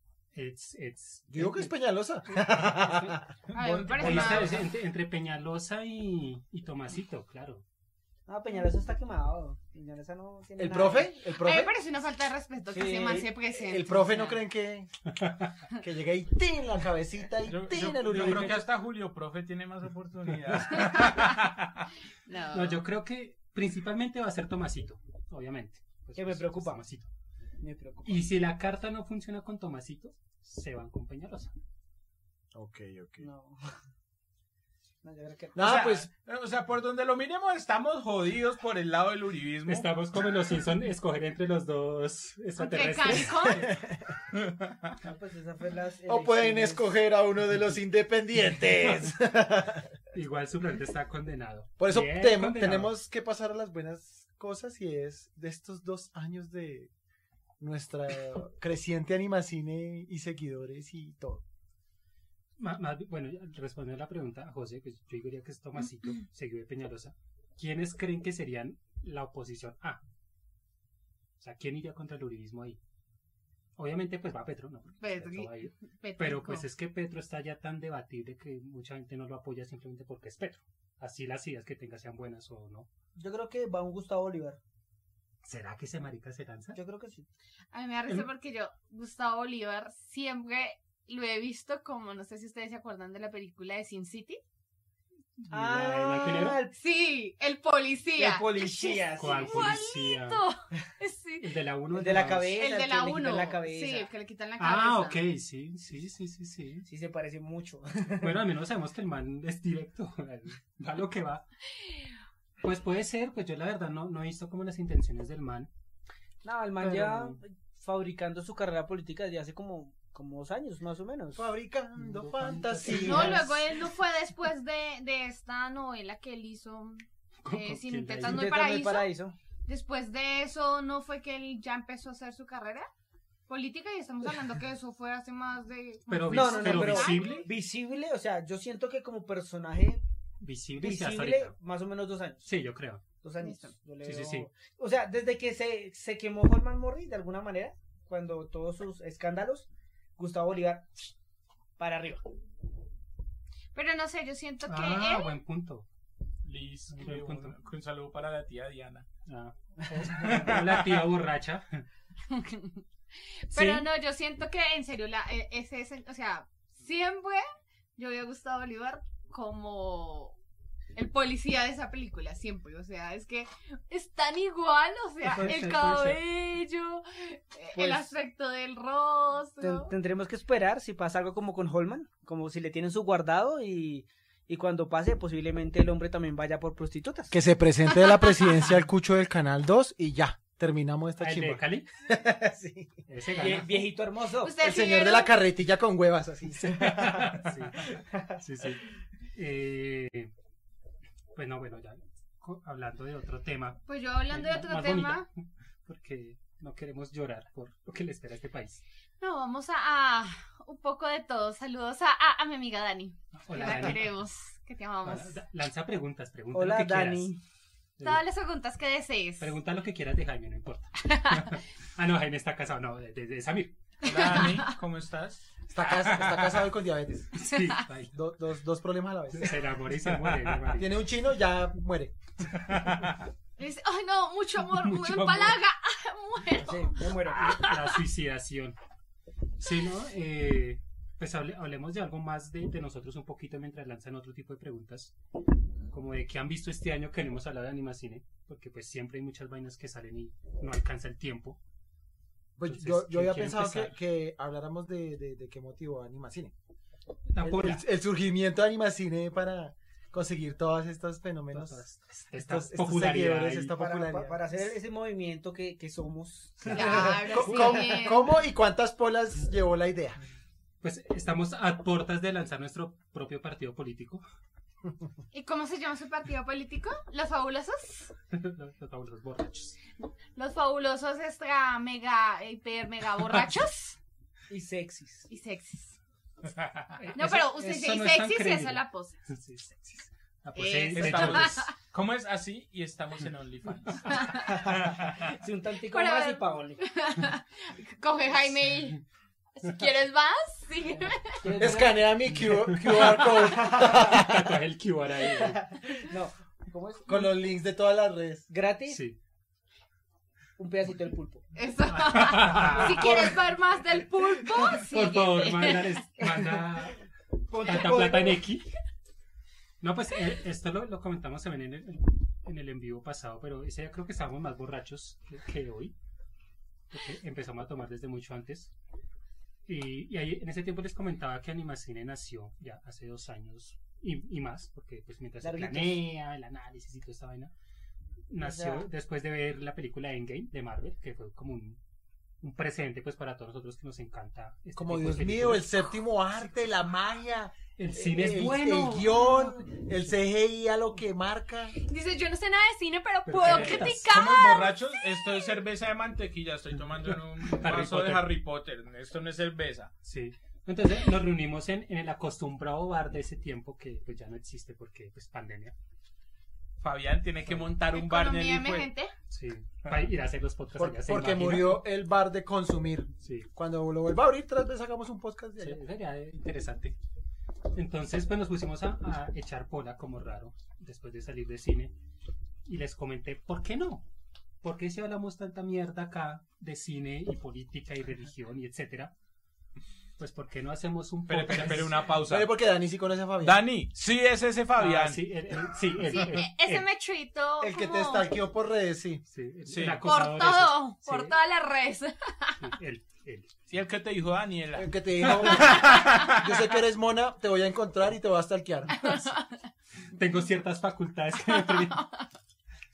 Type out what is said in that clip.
ex, ex. Yo digo que es Peñalosa. A ver, me Vol- parece Ahí está, una- es entre, entre Peñalosa y, y Tomasito, claro. Ah, Peñalosa está quemado. Peñalosa no tiene ¿El nada. profe? ¿El A mí me profe? Eh, parece una falta de respeto que Sí, ese man se presente. ¿El profe o sea. no creen que, que llegue y tin la cabecita y Yo, yo- tin el yo creo que uribismo? hasta Julio Profe tiene más oportunidades. Ah. No. No, yo creo que principalmente va a ser Tomasito, obviamente. Pues, Que me pues, preocupa. Tomasito. Me preocupa. Y si la carta no funciona con Tomasito, se van con Peñalosa. Ok, ok. No. No, yo creo que- Nada, o sea, pues O sea, por donde lo miremos, estamos jodidos por el lado del uribismo. Estamos como en los Simpson escoger entre los dos Aunque extraterrestres. Cancún, Ah, pues esa fue las O pueden elecciones. escoger a uno de los independientes. Igual su planeta está condenado. Por eso Bien tem- condenado. tenemos que pasar a las buenas cosas y es de estos dos años de nuestra creciente animacine y seguidores y todo. Ma- más bi- bueno, ya respondiendo a la pregunta a José, pues yo diría que es Tomasito, seguido de Peñalosa. ¿Quiénes creen que serían la oposición A? O sea, ¿quién iría contra el uribismo ahí? Obviamente, pues va Petro, ¿no? Porque Petri. Petro va a ir. Petrico. Pero pues es que Petro está ya tan debatible que mucha gente no lo apoya simplemente porque es Petro. Así las ideas que tenga sean buenas o no. Yo creo que va un Gustavo Bolívar. ¿Será que ese marica se lanza? Yo creo que sí. A mí me da risa porque yo, Gustavo Bolívar, siempre lo he visto como, no sé si ustedes se acuerdan de la película de Sin City. La de blanco y negro. Ah, el, Sí, el policía. el policía. sí. ¿Cuál policía? Sí, El de la 1. El de la cabeza. el de que la le quitan uno. la cabeza. sí, el que le quitan la cabeza. Ah, ok, sí, sí, sí, sí, sí. Sí, se parece mucho. Bueno, al menos sabemos que el man es directo, va lo que va. Pues puede ser, pues yo la verdad no, no he visto como las intenciones del man. Eh, No, el man Pero- ya fabricando su carrera política desde hace como, como dos años, más o menos. Fabricando fantasías. No, luego él no fue después de, de esta novela que él hizo. Como Eh, sin quien la intentar hizo. Intentando no hay el paraíso. paraíso. Después de eso, ¿no fue que él ya empezó a hacer su carrera política? Y estamos hablando que eso fue hace más de... Pero, No, vis- no, no, pero pero- visible, Visible, o sea, yo siento que como personaje visible, sí, hasta visible, ahorita. más o menos dos años. Sí, yo creo. Dos años. Yo le Sí, sí, veo- sí. O sea, desde que se, se quemó Holman Morri, de alguna manera, cuando todos sus escándalos, Gustavo Bolívar, para arriba. Pero no sé, yo siento que Ah, él- buen punto. Liz, Muy que buen punto. un, que un saludo para la tía Diana. Ah. La tía borracha. Pero no, yo siento que en serio, la, eh, ese, es el- o sea, siempre yo había gustado a Bolívar como el policía de esa película, siempre. O sea, es que es tan igual, o sea, Puede el ser, puede cabello, eh, Pues, el aspecto del Ten- rostro. tendremos que esperar si pasa algo como con Holman, como si le tienen su guardado y, y cuando pase, posiblemente el hombre también vaya por prostitutas. Que se presente de la presidencia el cucho del Canal 2 y ya, terminamos esta El de chimba. Cali. Sí. Ese Vie- gana. viejito hermoso. Ustedes El sí señor de vieron- la carretilla con huevas, así. Sí, sí. sí. Eh, pues no, bueno, ya co- hablando de otro tema. Pues yo hablando de eh, otro más tema. bonita, porque no queremos llorar por lo que le espera a este país. No, vamos a, a un poco de todo. Saludos a, a, a mi amiga Dani. Hola, que la Dani. queremos, que te amamos. Hola, da- Lanza preguntas, pregunta lo Hola, que quieras. Eh, Dani. Todas las preguntas que desees. Pregunta lo que quieras de Jaime, no importa. ah, no, Jaime está casado, no, de, de- de Samir. Hola, Dani, ¿cómo estás? Está, cas- está casado y con diabetes. Sí, baila. Do- dos, dos problemas a la vez. se enamora y se muere. mi marido. Tiene un chino, ya muere. Le dice, ay no, mucho amor, Mucho mucho amor. empalaga, muero. Sí, me muero. la suicidación. Sí, ¿no? Eh, pues hable- hablemos de algo más de, de nosotros un poquito mientras lanzan otro tipo de preguntas. Como de qué han visto este año que no hemos hablado de Animacine, porque pues siempre hay muchas vainas que salen y no alcanza el tiempo. Pues Entonces, yo, yo ¿quién había quiere pensado que, empezar? que habláramos de, de, de qué motivó Animacine. El, Tampoco. el- el surgimiento de Animacine para conseguir todos estos fenómenos. Esta estos- estos popularidad. seguidores, y- esta- Para, popularidad. pa- para hacer ese movimiento que, que somos. Claro, ¿Cómo, sí. cómo y cuántas polas llevó la idea? Pues estamos a puertas de lanzar nuestro propio partido político. ¿Y cómo se llama su partido político? ¿Los fabulosos? Los fabulosos borrachos. Los fabulosos extra mega, eh, hiper mega borrachos Y sexys. y sexys. Eh, No, eso- pero usted eso dice no es tan sexys y creíble. eso es la pose. Sí, sexys. Ah, pues, eh, Eso. de hecho, Estamos- pues, ¿Cómo es así? Y estamos en OnlyFans. Sí, un tantico Para más ver. y Paoli. Coge Jaime y si quieres más, sí. Escanea mi Q- QR code tatuaje el QR ahí. eh. No, ¿cómo es? con los links de todas las redes. Gratis, Sí. un pedacito del pulpo. Eso. Si quieres ver más del pulpo, sí. Por favor, mándales, manda tanta plata en X. No, pues eh, esto lo, lo comentamos también en el, en el en vivo pasado, pero ese día creo que estábamos más borrachos que, que hoy. Porque empezamos a tomar desde mucho antes. Y, y ahí, en ese tiempo les comentaba que Animacine nació ya hace dos años y, y más, porque pues mientras se Larguitos. planea el análisis y toda esta vaina, nació Ya. después de ver la película Endgame de Marvel, que fue como un, un precedente pues para todos nosotros que nos encanta. este Como tipo de Dios mío, el películas. séptimo arte, la magia, El cine es el- bueno. el guión, el CGI a lo que marca. Dice, yo no sé nada de cine, pero Pero puedo qué Eh, Somos netas. criticar. borrachos. Esto es cerveza de mantequilla. Estoy tomando en un vaso Potter. de Harry Potter. Esto no es cerveza. Sí. Entonces nos reunimos en, en el acostumbrado bar de ese tiempo que pues ya no existe porque pues pandemia. Fabián tiene que montar un bar en Economía el pues. emergente. Sí. Para ir a hacer los podcasts Por- allá, ¿se porque imagina? murió el bar de consumir. Sí. Cuando lo vuelva a abrir, tres veces hagamos un podcast de Sí, allá. sería interesante. Entonces, pues nos pusimos a, a echar pola como raro después de salir de cine y les comenté, ¿por qué no? ¿Por qué si hablamos tanta mierda acá de cine y política y religión y etcétera? Pues, ¿por qué no hacemos un Pero, pero, podcast? pero una pausa. ¿Sabe por qué Dani sí conoce a Fabián? Dani, sí es ese Fabián. Ah, sí, el, el- sí, el- Sí, el- e- ese el- metrito. El que te como stalkeó por redes, sí. sí, el- Sí. el Por Por acosador ese. todo, pues, Sí, Ah. por toda la red. el- el- Sí, el que te dijo Daniela. El que te dijo, yo sé que eres mona, te voy a encontrar y te voy a stalkear. Tengo ciertas facultades que me permiten-